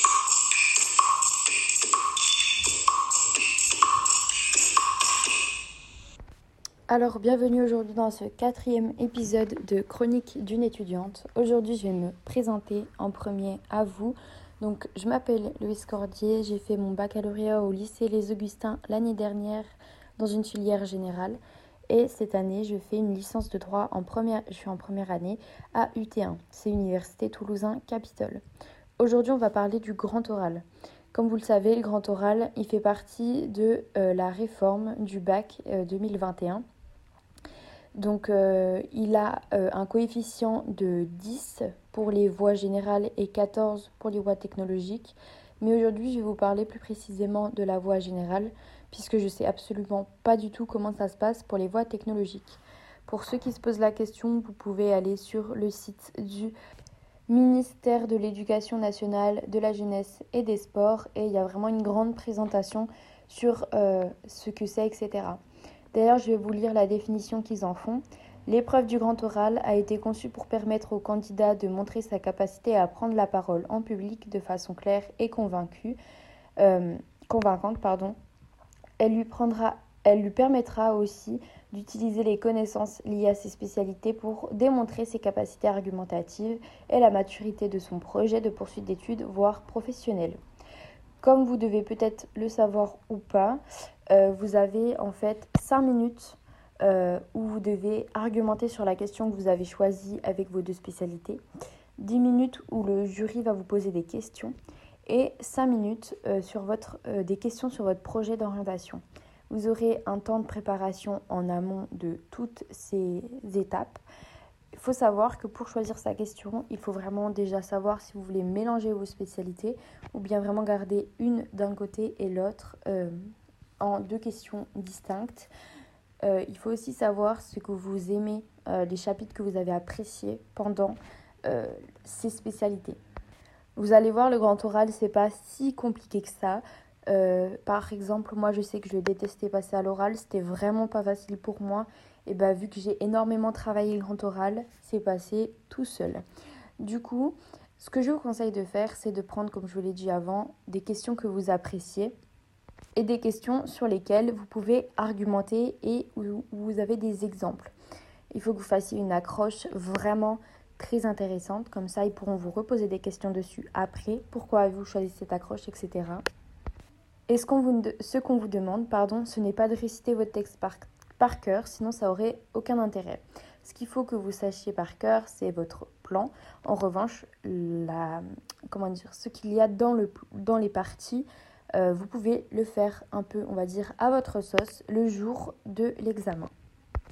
Alors, bienvenue aujourd'hui dans ce quatrième épisode de Chronique d'une étudiante. Aujourd'hui, je vais me présenter en premier à vous. Donc, je m'appelle Louise Cordier, j'ai fait mon baccalauréat au lycée Les Augustins l'année dernière, dans une filière générale. Et cette année, je fais une licence de droit en première, je suis en première année à UT1, c'est Université Toulousain Capitole. Aujourd'hui, on va parler du grand oral. Comme vous le savez, le grand oral, il fait partie de euh, la réforme du bac euh, 2021. Donc, euh, il a euh, un coefficient de 10 pour les voies générales et 14 pour les voies technologiques. Mais aujourd'hui, je vais vous parler plus précisément de la voie générale, puisque je ne sais absolument pas du tout comment ça se passe pour les voies technologiques. Pour ceux qui se posent la question, vous pouvez aller sur le site du ministère de l'Éducation nationale, de la jeunesse et des sports, et il y a vraiment une grande présentation sur euh, ce que c'est, etc. D'ailleurs, je vais vous lire la définition qu'ils en font. L'épreuve du grand oral a été conçue pour permettre au candidat de montrer sa capacité à prendre la parole en public de façon claire et convaincue, euh, convaincante. Pardon. Elle, lui prendra, elle lui permettra aussi d'utiliser les connaissances liées à ses spécialités pour démontrer ses capacités argumentatives et la maturité de son projet de poursuite d'études, voire professionnelle. Comme vous devez peut-être le savoir ou pas, euh, vous avez en fait 5 minutes euh, où vous devez argumenter sur la question que vous avez choisie avec vos deux spécialités, 10 minutes où le jury va vous poser des questions et 5 minutes euh, sur votre, euh, des questions sur votre projet d'orientation. Vous aurez un temps de préparation en amont de toutes ces étapes. Il faut savoir que pour choisir sa question, il faut vraiment déjà savoir si vous voulez mélanger vos spécialités ou bien vraiment garder une d'un côté et l'autre euh, en deux questions distinctes. Euh, il faut aussi savoir ce que vous aimez, euh, les chapitres que vous avez appréciés pendant euh, ces spécialités. Vous allez voir, le grand oral, c'est pas si compliqué que ça. Euh, par exemple, moi, je sais que je détestais passer à l'oral, c'était vraiment pas facile pour moi. Et bah, vu que j'ai énormément travaillé le grand oral, c'est passé tout seul. Du coup, ce que je vous conseille de faire, c'est de prendre, comme je vous l'ai dit avant, des questions que vous appréciez et des questions sur lesquelles vous pouvez argumenter et où où vous avez des exemples. Il faut que vous fassiez une accroche vraiment très intéressante, comme ça ils pourront vous reposer des questions dessus après, pourquoi avez-vous choisi cette accroche, etc. Et ce qu'on vous, de- ce qu'on vous demande, pardon, ce n'est pas de réciter votre texte par, par cœur, sinon ça aurait aucun intérêt. Ce qu'il faut que vous sachiez par cœur, c'est votre plan. En revanche, la, comment dire, ce qu'il y a dans, le, dans les parties, euh, vous pouvez le faire un peu, on va dire, à votre sauce le jour de l'examen.